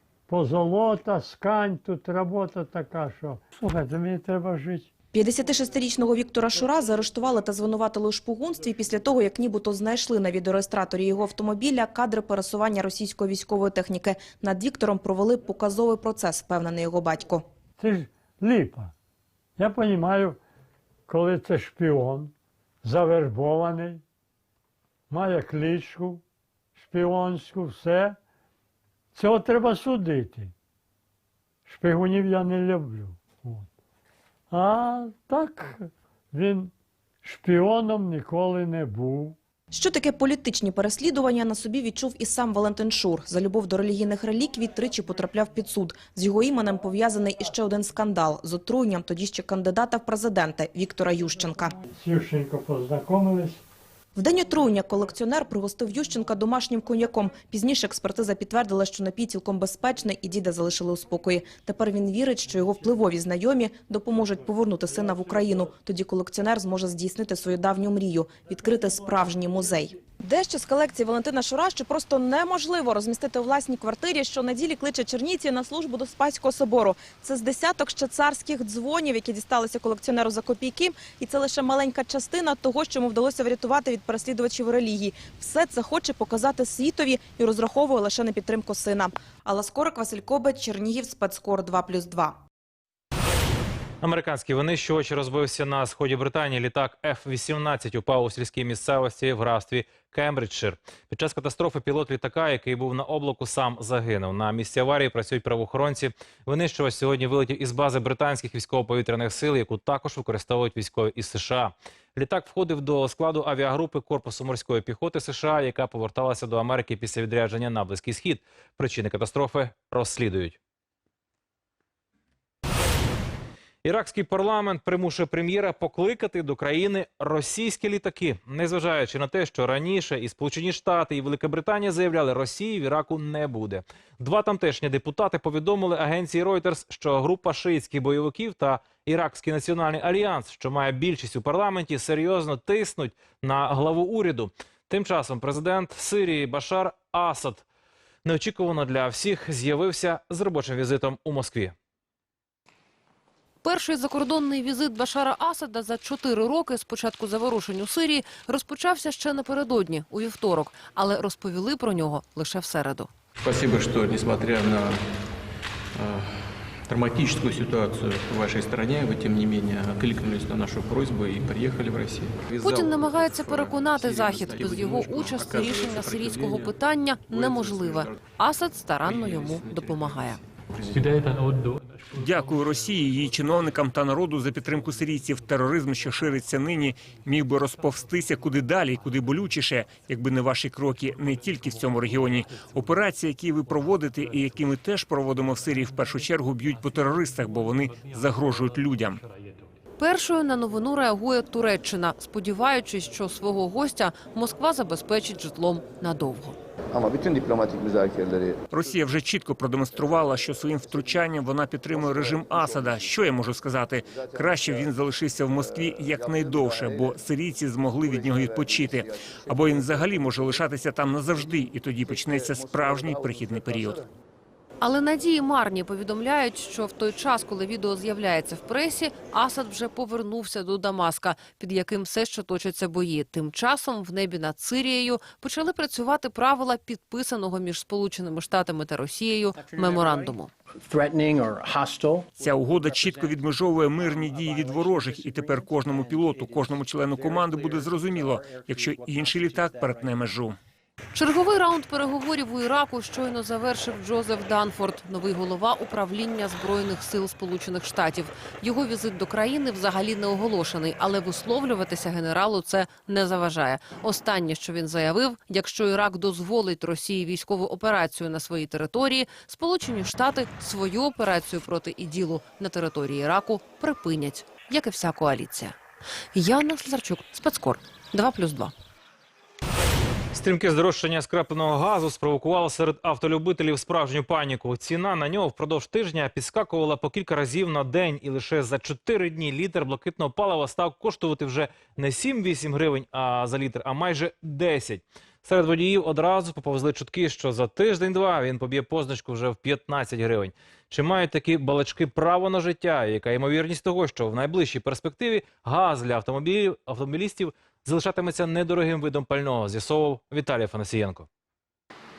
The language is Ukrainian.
позолота, скань. Тут робота така, що слухайте, мені треба жити. 56-річного Віктора Шура заарештували та звинуватили у шпигунстві після того, як нібито знайшли на відеореєстраторі його автомобіля кадри пересування російської військової техніки. Над Віктором провели показовий процес, впевнений його батько. Це ж ліпа. Я розумію, коли це шпіон, завербований, має кличку шпіонську, все. Цього треба судити. Шпигунів я не люблю. От. А так він шпіоном ніколи не був. Що таке політичні переслідування, на собі відчув і сам Валентин Шур. За любов до релігійних реліквій тричі потрапляв під суд. З його іменем пов'язаний іще один скандал з отруєнням тоді ще кандидата в президенти Віктора Ющенка. З Ющенко познайомились, В день отруєння колекціонер пригостив Ющенка домашнім коньяком. Пізніше експертиза підтвердила, що напій цілком безпечний і діда залишили у спокої. Тепер він вірить, що його впливові знайомі допоможуть повернути сина в Україну. Тоді колекціонер зможе здійснити свою давню мрію – відкрити справжній музей. Дещо з колекції Валентина Шура, що просто неможливо розмістити у власній квартирі, що неділі кличе Черніці на службу до Спаського собору. Це з десяток ще царських дзвонів, які дісталися колекціонеру за копійки. І це лише маленька частина того, що йому вдалося врятувати від переслідувачів релігії. Все це хоче показати світові і розраховує лише на підтримку сина. Алла Скорик, Василь Кобець, Чернігів, спецкор 2+,2. Американський винищувач розбився на сході Британії. Літак F-18 упав у сільській місцевості в графстві Кембриджшир. Під час катастрофи пілот літака, який був на облаку, сам загинув. На місці аварії працюють правоохоронці. Винищувач сьогодні вилетів із бази британських військово-повітряних сил, яку також використовують військові із США. Літак входив до складу авіагрупи Корпусу морської піхоти США, яка поверталася до Америки після відрядження на Близький Схід. Причини катастрофи розслідують. Іракський парламент примушує прем'єра покликати до країни російські літаки, незважаючи на те, що раніше і Сполучені Штати, і Велика Британія заявляли, Росії в Іраку не буде. Два тамтешні депутати повідомили агенції Reuters, що група шиїцьких бойовиків та Іракський національний альянс, що має більшість у парламенті, серйозно тиснуть на главу уряду. Тим часом президент Сирії Башар Асад неочікувано для всіх з'явився з робочим візитом у Москві. Перший закордонний візит Башара Асада за чотири роки з початку заворушень у Сирії розпочався ще напередодні, у вівторок, але розповіли про нього лише в середу. Спасибо, что, несмотря на драматическую ситуацию в вашей стране, вы, тем не менее, откликнулись на нашу просьбу и приехали в Россию. Путін намагається переконати Захід, без його участі рішення сирійського питання неможливе. Асад старанно йому допомагає. Дякую Росії, її чиновникам та народу за підтримку сирійців. Тероризм, що шириться нині, міг би розповстися куди далі, куди болючіше, якби не ваші кроки не тільки в цьому регіоні. Операції, які ви проводите, і які ми теж проводимо в Сирії, в першу чергу б'ють по терористах, бо вони загрожують людям. Першою на новину реагує Туреччина, сподіваючись, що свого гостя Москва забезпечить житлом надовго. Ama bütün diplomatik Росія вже чітко продемонструвала, що своїм втручанням вона підтримує режим Асада. Що я можу сказати? Краще він залишився в Москві якнайдовше, бо сирійці змогли від нього відпочити. Або він взагалі може лишатися там назавжди, і тоді почнеться справжній перехідний період. Але надії марні повідомляють, що в той час, коли відео з'являється в пресі, Асад вже повернувся до Дамаска, під яким все ще точаться бої. Тим часом в небі над Сирією почали працювати правила підписаного між Сполученими Штатами та Росією меморандуму. Ця угода чітко відмежовує мирні дії від ворожих, і тепер кожному пілоту, кожному члену команди буде зрозуміло, якщо інший літак перетне межу. Черговий раунд переговорів у Іраку щойно завершив Джозеф Данфорд, новий голова управління збройних сил Сполучених Штатів. Його візит до країни взагалі не оголошений, але висловлюватися генералу це не заважає. Останнє, що він заявив, якщо Ірак дозволить Росії військову операцію на своїй території, Сполучені Штати свою операцію проти іділу на території Іраку припинять, як і вся коаліція. Яна Слізарчук, спецкор 2+,2. Стрімке здорожчання скрапленого газу спровокувало серед автолюбителів справжню паніку. Ціна на нього впродовж тижня підскакувала по кілька разів на день, і лише за 4 дні літр блакитного палива став коштувати вже не 7-8 гривень а за літр, а майже 10. Серед водіїв одразу поповзли чутки, що за тиждень-два він поб'є позначку вже в 15 гривень. Чи мають такі балачки право на життя? Яка ймовірність того, що в найближчій перспективі газ для автомобілів автомобілістів залишатиметься недорогим видом пального, з'ясовував Віталій Фанасієнко.